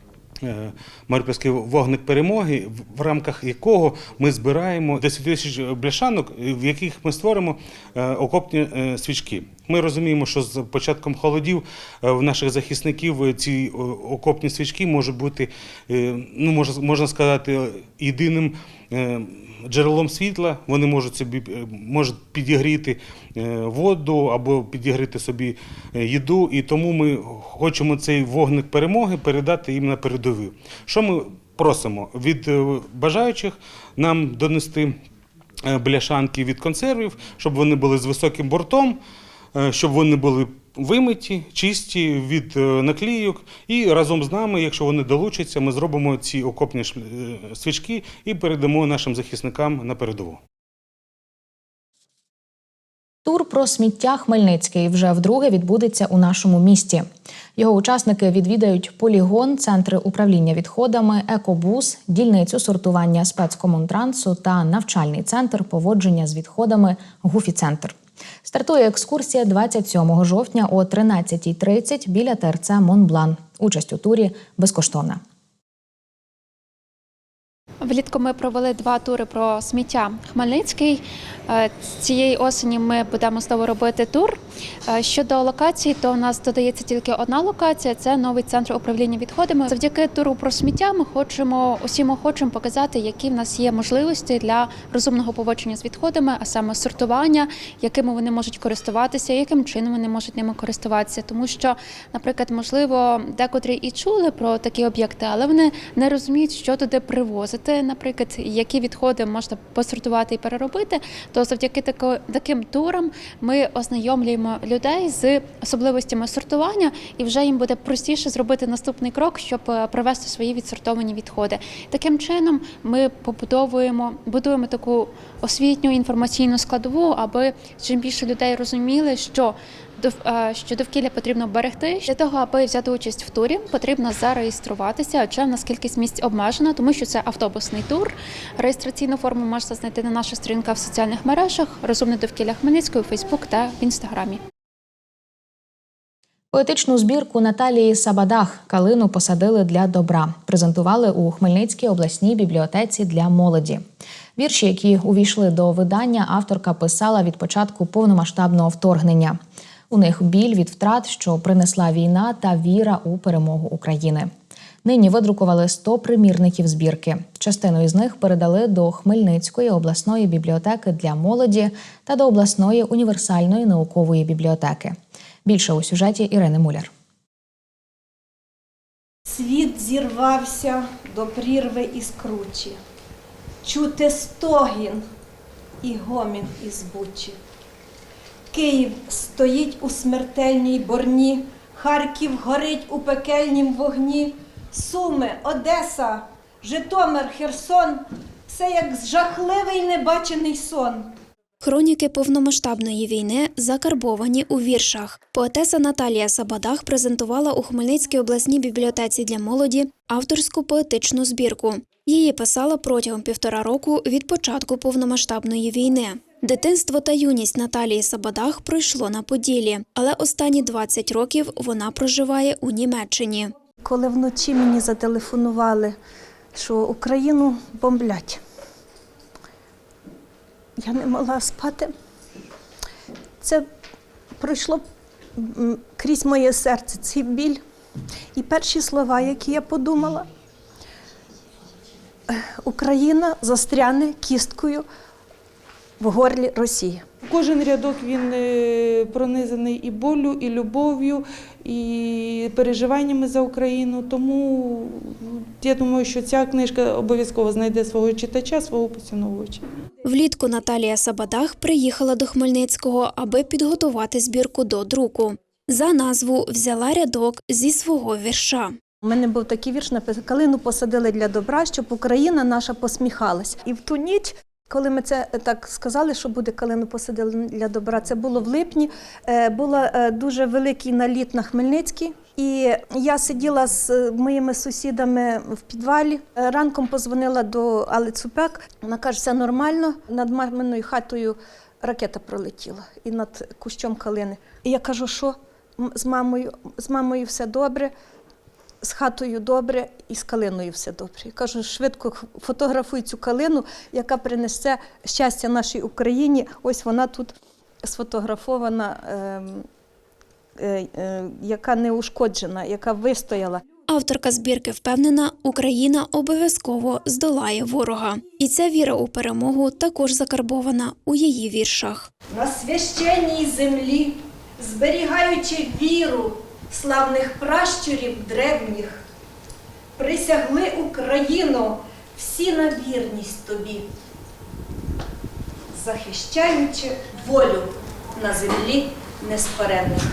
е, Маріупольський вогник перемоги, в- рамках якого ми збираємо 10 тисяч бляшанок, в яких ми створимо окопні свічки. Ми розуміємо, що з початком холодів е, в наших захисників е, ці е, окопні свічки можуть бути, ну можна, сказати, єдиним джерелом світла. Вони можуть собі можуть підігріти воду або підігріти собі їду. І тому ми хочемо цей вогник перемоги передати їм на передову. Що ми просимо від бажаючих нам донести бляшанки від консервів, щоб вони були з високим бортом, щоб вони були вимиті, чисті від е, наклійок. І разом з нами, якщо вони долучаться, ми зробимо ці окопні е, свічки і передамо нашим захисникам на передову. Тур про сміття Хмельницький вже вдруге відбудеться у нашому місті. Його учасники відвідають полігон, центри управління відходами, екобус, дільницю сортування спецкомунтрансу та навчальний центр поводження з відходами Гуфі-центр. Стартує екскурсія 27 жовтня о 13.30 біля ТРЦ Монблан. Участь у турі безкоштовна. Влітку ми провели два тури про сміття Хмельницький. Е, Цієї осені ми будемо знову робити тур Щодо локацій, то у нас додається тільки одна локація це новий центр управління відходами. Завдяки туру про сміття ми хочемо усім охочим показати, які в нас є можливості для розумного поводження з відходами, а саме сортування, якими вони можуть користуватися, яким чином вони можуть ними користуватися. Тому що, наприклад, можливо, декотрі і чули про такі об'єкти, але вони не розуміють, що туди привозити, наприклад, які відходи можна посортувати і переробити. То завдяки таким турам ми ознайомлюємо людей з особливостями сортування, і вже їм буде простіше зробити наступний крок, щоб е, привезти свої відсортовані відходи. Таким чином ми побудовуємо, будуємо таку освітню інформаційну складову, аби чим більше людей розуміли, що що довкілля потрібно берегти. Для того, аби взяти участь в турі, потрібно зареєструватися, адже в нас кількість місць обмежена, тому що це автобусний тур. Реєстраційну форму можна знайти на наших сторінках в соціальних мережах Розумне довкілля Хмельницької, Фейсбук та в інстаграмі. Поетичну збірку Наталії Сабадах Калину посадили для добра. Презентували у Хмельницькій обласній бібліотеці для молоді. Вірші, які увійшли до видання, авторка писала від початку повномасштабного вторгнення. У них біль від втрат, що принесла війна, та віра у перемогу України. Нині видрукували 100 примірників збірки. Частину із них передали до Хмельницької обласної бібліотеки для молоді та до обласної універсальної наукової бібліотеки. Більше у сюжеті Ірини Муляр. Світ зірвався до прірви і скручі, чути стогін і гомін із бучі. Київ стоїть у смертельній борні, Харків горить у пекельнім вогні, Суми, Одеса, Житомир, Херсон все як жахливий небачений сон. Хроніки повномасштабної війни закарбовані у віршах. Поетеса Наталія Сабадах презентувала у Хмельницькій обласній бібліотеці для молоді авторську поетичну збірку. Її писала протягом півтора року від початку повномасштабної війни. Дитинство та юність Наталії Сабадах пройшло на Поділі, але останні 20 років вона проживає у Німеччині. Коли вночі мені зателефонували, що Україну бомблять, я не могла спати. Це пройшло крізь моє серце цей біль. І перші слова, які я подумала, «Е, Україна застряне кісткою в горлі Росії. Кожен рядок він е, пронизаний і болю, і любов'ю, і переживаннями за Україну. Тому я думаю, що ця книжка обов'язково знайде свого читача, свого поціновувача. Влітку Наталія Сабадах приїхала до Хмельницького, аби підготувати збірку до друку. За назву взяла рядок зі свого вірша. У мене був такий вірш написаний Калину посадили для добра, щоб Україна наша посміхалась. І в ту ніч, коли ми це так сказали, що буде калину посадили для добра, це було в липні. е, Був дуже великий наліт на Хмельницький. І я сиділа з е, моїми сусідами в підвалі. Е, Ранком позвонила до Али Цупек. Вона каже, все нормально. Над маминою хатою ракета пролетіла і над кущом калини. І я кажу, що з мамою, з мамою все добре з хатою добре і з калиною все добре. Я кажу, швидко фотографуй цю калину, яка принесе щастя нашій Україні. Ось вона тут сфотографована, ем, е, е, яка не ушкоджена, яка вистояла. Авторка збірки впевнена, Україна обов'язково здолає ворога. І ця віра у перемогу також закарбована у її віршах. На священній землі, зберігаючи віру славних пращурів древніх, присягли Україну всі на вірність тобі, захищаючи волю на землі неспарених.